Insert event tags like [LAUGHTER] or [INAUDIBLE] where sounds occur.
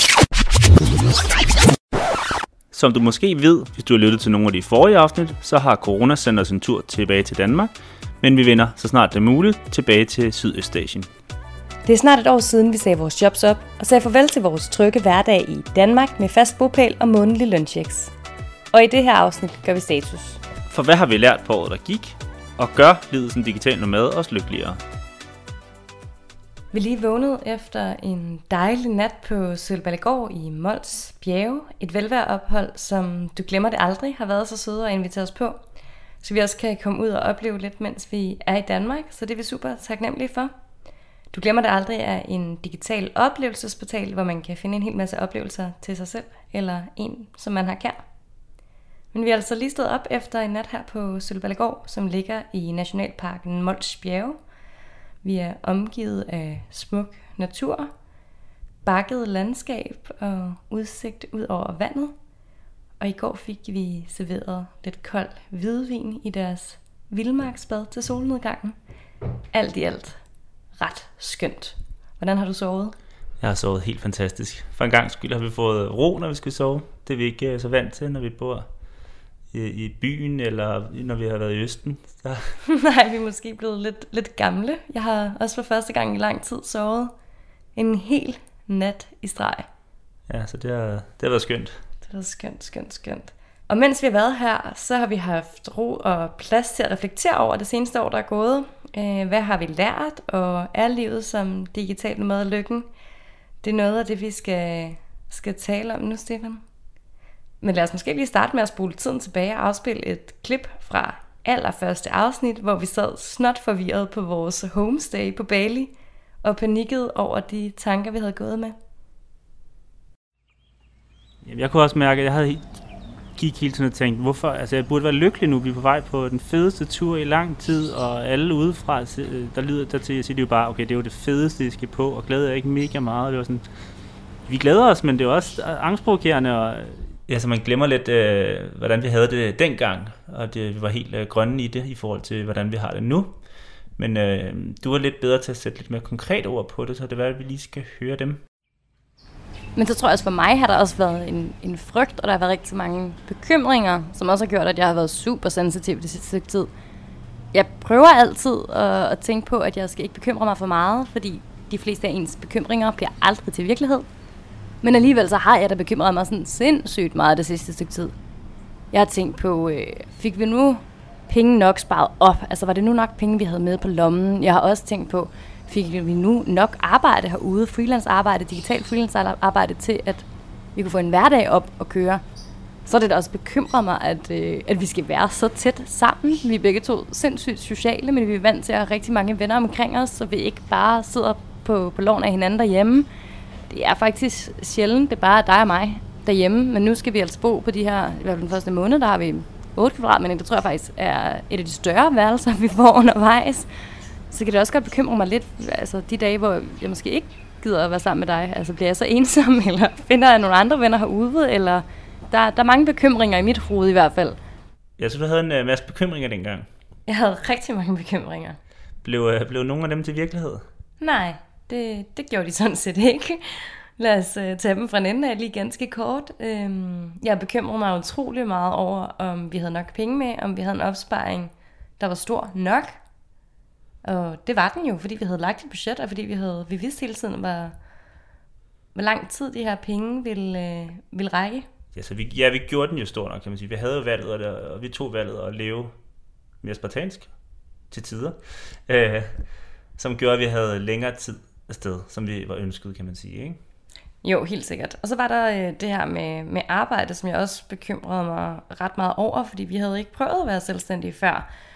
Som du måske ved, hvis du har lyttet til nogle af de forrige afsnit, så har corona sendt os en tur tilbage til Danmark, men vi vender, så snart det er muligt, tilbage til Sydøstasien. Det er snart et år siden, vi sagde vores jobs op og sagde farvel til vores trygge hverdag i Danmark med fast bopæl og månedlig lønchecks. Og i det her afsnit gør vi status. For hvad har vi lært på året, der gik, og gør livet som digital nomad os lykkeligere? Vi lige vågnet efter en dejlig nat på Sølballegård i Mols Bjerge. Et velværeophold, som du glemmer det aldrig har været så søde at invitere os på. Så vi også kan komme ud og opleve lidt, mens vi er i Danmark. Så det er vi super taknemmelige for. Du glemmer det aldrig er en digital oplevelsesportal, hvor man kan finde en hel masse oplevelser til sig selv, eller en, som man har kær. Men vi er altså lige stået op efter en nat her på Sølballegård, som ligger i Nationalparken Mols Bjerge. Vi er omgivet af smuk natur, bakket landskab og udsigt ud over vandet. Og i går fik vi serveret lidt kold hvidvin i deres vildmarksbad til solnedgangen. Alt i alt ret skønt. Hvordan har du sovet? Jeg har sovet helt fantastisk. For en gang skyld har vi fået ro, når vi skal sove. Det er vi ikke øh, så vant til, når vi bor i, byen, eller når vi har været i Østen. Så. [LAUGHS] Nej, vi er måske blevet lidt, lidt gamle. Jeg har også for første gang i lang tid sovet en hel nat i streg. Ja, så det har, det har været skønt. Det har været skønt, skønt, skønt. Og mens vi har været her, så har vi haft ro og plads til at reflektere over det seneste år, der er gået. Øh, hvad har vi lært, og er livet som digital nomad lykken? Det er noget af det, vi skal, skal tale om nu, Stefan. Men lad os måske lige starte med at spole tiden tilbage og afspille et klip fra allerførste afsnit, hvor vi sad snot forvirret på vores homestay på Bali og panikkede over de tanker, vi havde gået med. Jeg kunne også mærke, at jeg havde gik hele tiden og tænkte, hvorfor, altså jeg burde være lykkelig nu, vi er på vej på den fedeste tur i lang tid, og alle udefra, øh, der lyder der til, siger de jo bare, okay, det er jo det fedeste, I skal på, og glæder jeg ikke mega meget, det var sådan, vi glæder os, men det er også øh, angstprovokerende, og Ja, så man glemmer lidt, øh, hvordan vi havde det dengang, og det, vi var helt øh, grønne i det, i forhold til, hvordan vi har det nu. Men øh, du er lidt bedre til at sætte lidt mere konkret ord på det, så det er at vi lige skal høre dem. Men så tror jeg også for mig har der også været en, en frygt, og der har været rigtig mange bekymringer, som også har gjort, at jeg har været super sensitiv det sidste stykke tid. Jeg prøver altid at, at tænke på, at jeg skal ikke bekymre mig for meget, fordi de fleste af ens bekymringer bliver aldrig til virkelighed. Men alligevel så har jeg da bekymret mig sådan sindssygt meget det sidste stykke tid. Jeg har tænkt på, øh, fik vi nu penge nok sparet op? Altså var det nu nok penge, vi havde med på lommen? Jeg har også tænkt på, fik vi nu nok arbejde herude, freelance arbejde, digital freelance arbejde til, at vi kunne få en hverdag op og køre? Så er det da også bekymrer mig, at, øh, at vi skal være så tæt sammen. Vi er begge to sindssygt sociale, men vi er vant til at have rigtig mange venner omkring os, så vi ikke bare sidder på, på loven af hinanden derhjemme det er faktisk sjældent, det er bare dig og mig derhjemme, men nu skal vi altså bo på de her, i hvert fald den første måned, der har vi 8 kvadratmeter, det tror jeg faktisk er et af de større værelser, [LAUGHS] vi får undervejs. Så kan det også godt bekymre mig lidt, altså de dage, hvor jeg måske ikke gider at være sammen med dig, altså bliver jeg så ensom, [LAUGHS] eller finder jeg nogle andre venner herude, eller der, der er mange bekymringer i mit hoved i hvert fald. Jeg synes, du havde en uh, masse bekymringer dengang. Jeg havde rigtig mange bekymringer. Blev, uh, blev nogle af dem til virkelighed? Nej, det, det gjorde de sådan set ikke. Lad os øh, tage dem fra en ende af lige ganske kort. Øhm, jeg bekymrede mig utrolig meget over, om vi havde nok penge med, om vi havde en opsparing, der var stor nok. Og det var den jo, fordi vi havde lagt et budget, og fordi vi havde vi vidste hele tiden, hvor, hvor lang tid de her penge ville, øh, ville række. Ja, så vi, ja, vi gjorde den jo stor nok, kan man sige. Vi havde valget, og, og vi tog valget at leve mere spartansk til tider, øh, som gjorde, at vi havde længere tid afsted, som vi var ønsket, kan man sige, ikke? Jo, helt sikkert. Og så var der øh, det her med, med arbejde, som jeg også bekymrede mig ret meget over, fordi vi havde ikke prøvet at være selvstændige før.